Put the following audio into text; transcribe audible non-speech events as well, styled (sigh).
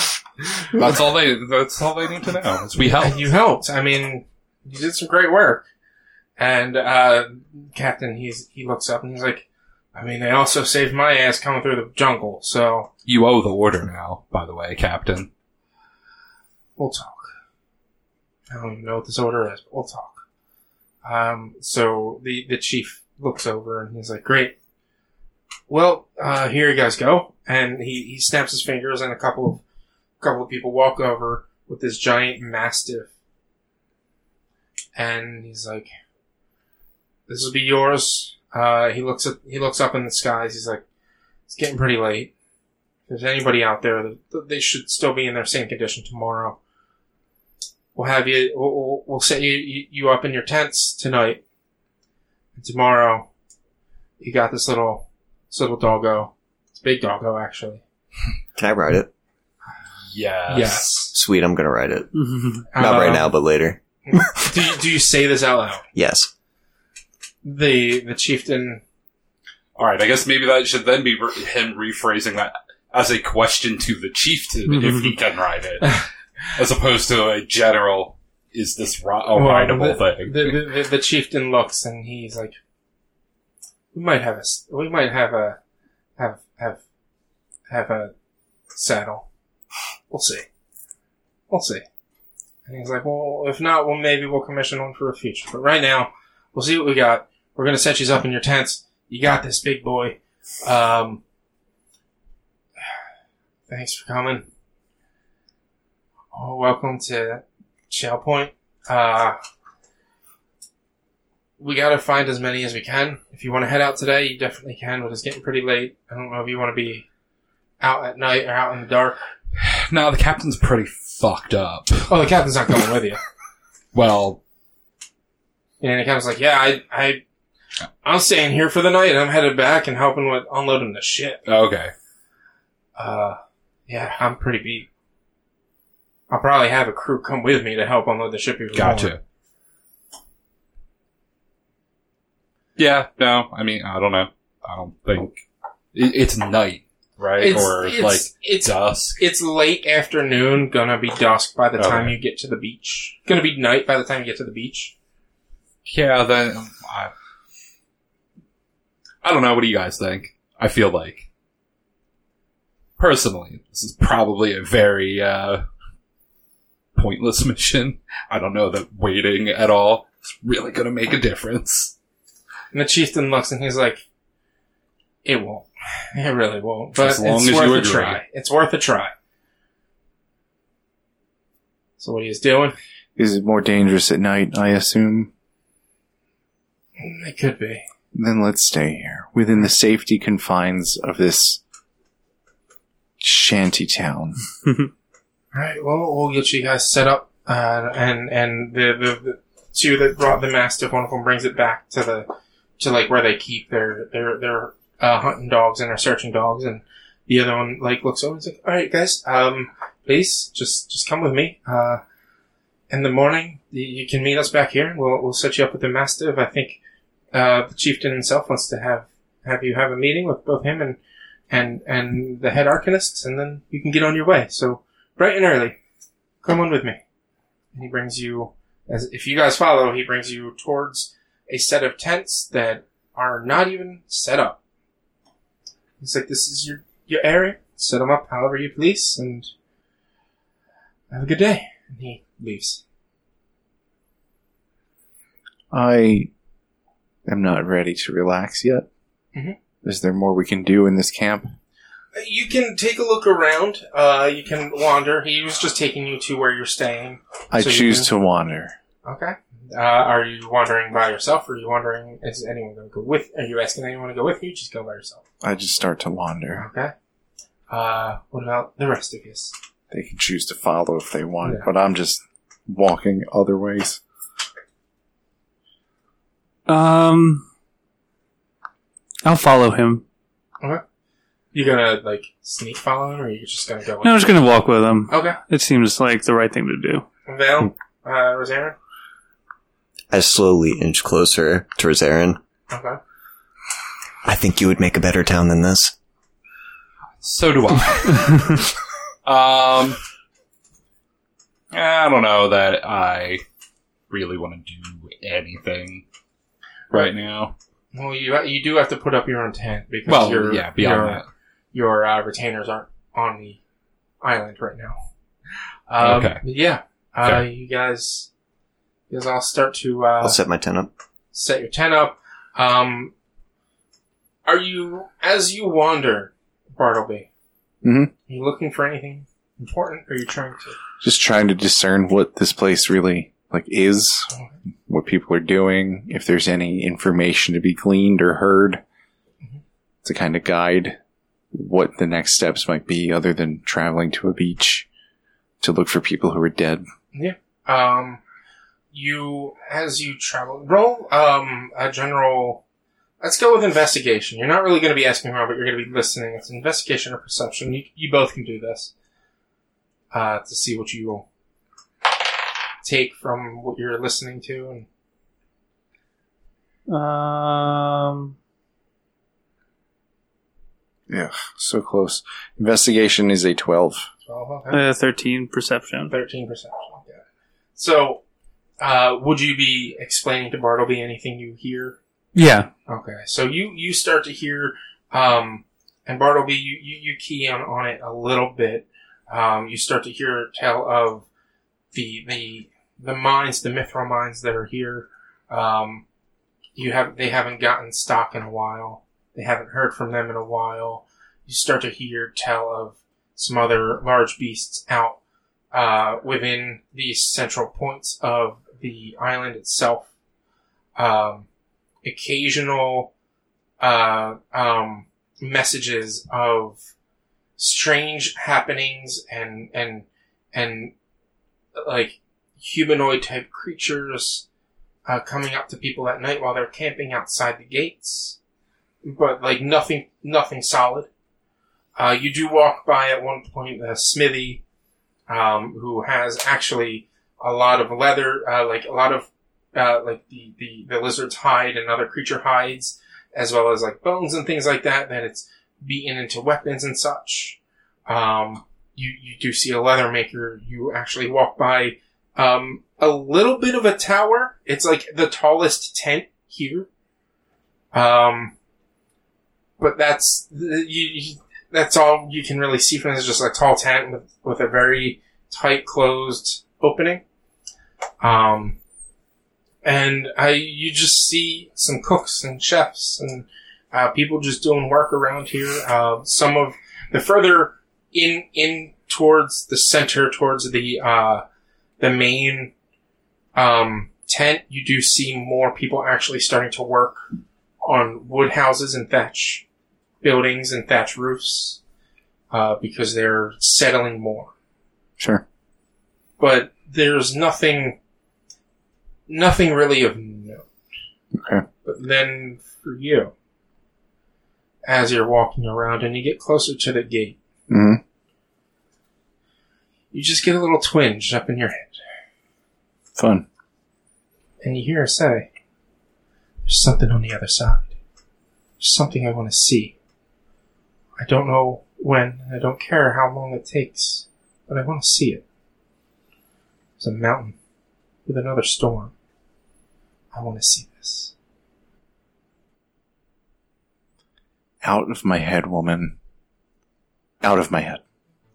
That's all they. That's all they need to know. is we helped. you helped. I mean, you did some great work. And uh, Captain, he's he looks up and he's like, I mean, they also saved my ass coming through the jungle. So You owe the order now. By the way, Captain. we'll talk. I don't even know what this order is, but we'll talk. Um, so the, the chief looks over and he's like, great. Well, uh, here you guys go. And he, he snaps his fingers and a couple of, couple of people walk over with this giant mastiff. And he's like, this will be yours. Uh, he looks at, he looks up in the skies. He's like, it's getting pretty late. If there's anybody out there, th- th- they should still be in their same condition tomorrow we'll have you we'll- we'll, we'll set you, you you up in your tents tonight and tomorrow you got this little this little doggo it's a big doggo actually Can I ride it? Yes. yes Sweet, I'm gonna ride it. Not right Um, now, but later. do you, do you say this out loud Yes. the the chieftain All right. I guess maybe that should then be re- him rephrasing that as a question to the chieftain Mm-hmm. if he can ride it, as opposed to a general. Is this ri- a rideable the, thing? The, the, the, the chieftain looks and he's like, "We might have a s- we might have a have have have a saddle. We'll see. We'll see." And he's like, "Well, if not, well maybe we'll commission one for a future. But right now, we'll see what we got. We're gonna set you up in your tents. You got this, big boy. Um, (sighs) thanks for coming. Oh, welcome to Shell Point." Uh, we gotta find as many as we can. If you want to head out today, you definitely can, but it's getting pretty late. I don't know if you want to be out at night or out in the dark. no, the captain's pretty fucked up. Oh, the captain's not coming with you. Well, And the captain's like, yeah, I, I, I'm staying here for the night. I'm headed back and helping with unloading the ship. okay. Uh, yeah, I'm pretty beat. I'll probably have a crew come with me to help unload the ship. even more." Gotcha. Yeah, no, I mean, I don't know. I don't think it, it's night, right? It's, or it's, like it's dusk. it's late afternoon, gonna be dusk by the time Okay. you get to the beach. Gonna be night by the time you get to the beach. Yeah, then I, I don't know. What do you guys think? I feel like personally, this is probably a very uh, pointless (laughs) mission. I don't know that waiting at all is really going to make a difference. And the chieftain looks and he's like, "It won't. It really won't. But As long it's as worth you a agree. try. It's worth a try." So what are you doing? Is it more dangerous at night, I assume? It could be. Then let's stay here, within the safety confines of this shanty town. All right. Well, we'll get you guys set up, uh, and and the, the the two that brought the mastiff, one of them brings it back to the to like where they keep their their their uh, hunting dogs and their searching dogs, and the other one like looks over and is like, "All right, guys, um, please just just come with me. Uh, in the morning, you, you can meet us back here. We'll we'll set you up with the mastiff. I think uh, the chieftain himself wants to have have you have a meeting with both him and." And, and the head arcanists, and then you can get on your way. So, bright and early. Come on with me. And he brings you, as if you guys follow, he brings you towards a set of tents that are not even set up. He's like, "This is your your area. Set them up however you please, and have a good day." And he leaves. I am not ready to relax yet. Mhm. Is there more we can do in this camp? You can take a look around. Uh, you can wander. He was just taking you to where you're staying. I So you choose can- to wander. Okay. Uh, are you wandering by yourself, or are you wandering? Is anyone going to go with? Are you asking anyone to go with you? Just go by yourself. I just start to wander. Okay. Uh, what about the rest of you? They can choose to follow if they want, Yeah. but I'm just walking other ways. (laughs) Um, I'll follow him. You gonna like sneak follow him, or you just gonna go? With No, I'm just gonna walk with him. Okay. It seems like the right thing to do. Val, uh, Rosanna. I slowly inch closer towards Aaron. Okay. I think you would make a better town than this. So do I. um, I don't know that I really want to do anything right now. Well, you you do have to put up your own tent because Well, your yeah, beyond your, that. your uh, retainers aren't on the island right now. Um, Okay. but Yeah. Uh, Fair. you guys, you guys all start to uh, I'll set my tent up. set your tent up. Um, are you as you wander, Bartleby? Mhm. Are you looking for anything important? Or are you trying to? Just trying to discern what this place really like is, what people are doing, if there's any information to be gleaned or heard Mm-hmm. to kind of guide what the next steps might be other than traveling to a beach to look for people who are dead. Um, you as you travel, roll um a general. Let's go with investigation. You're not really going to be asking around, but you're going to be listening. It's investigation or perception. You, you both can do this uh, to see what you will take from what you're listening to and Um, Yeah, so close. Investigation is a 12. 12. Okay. uh, thirteen perception. Thirteen perception. Yeah. So, uh, would you be explaining to Bartleby anything you hear? Yeah. Okay. So you you start to hear, um, and Bartleby, you you, you key on on it a little bit. Um, you start to hear tell of the the the mines, the mithril mines that are here. Um, you have they haven't gotten stock in a while. They haven't heard from them in a while. You start to hear tell of some other large beasts out uh, within the central points of the island itself. Um, occasional uh, um, messages of strange happenings and and and like humanoid type creatures uh, coming up to people at night while they're camping outside the gates, but like nothing nothing solid. Uh, you do walk by at one point a smithy um, who has actually a lot of leather, uh, like a lot of uh, like the, the the lizard's hide and other creature hides, as well as like bones and things like that. That it's beaten into weapons and such. Um, you you do see a leather maker. You actually walk by um, a little bit of a tower. It's like the tallest tent here. Um, but that's you, you that's all you can really see from this is just a tall tent with, with a very tight closed opening. Um, and I, you just see some cooks and chefs and uh, people just doing work around here. Uh, some of the further in in towards the center, towards the uh, the main um, tent, you do see more people actually starting to work on wood houses and thatch buildings and thatch roofs uh, because they're settling more. Sure. But there's nothing, nothing really of note. Okay. But then for you, as you're walking around and you get closer to the gate, hmm you just get a little twinge up in your head, Fun. and you hear her say, "There's something on the other side. There's something I want to see. I don't know when, and I don't care how long it takes, but I want to see it. It's a mountain with another storm. I want to see this." Out of my head, woman. Out of my head.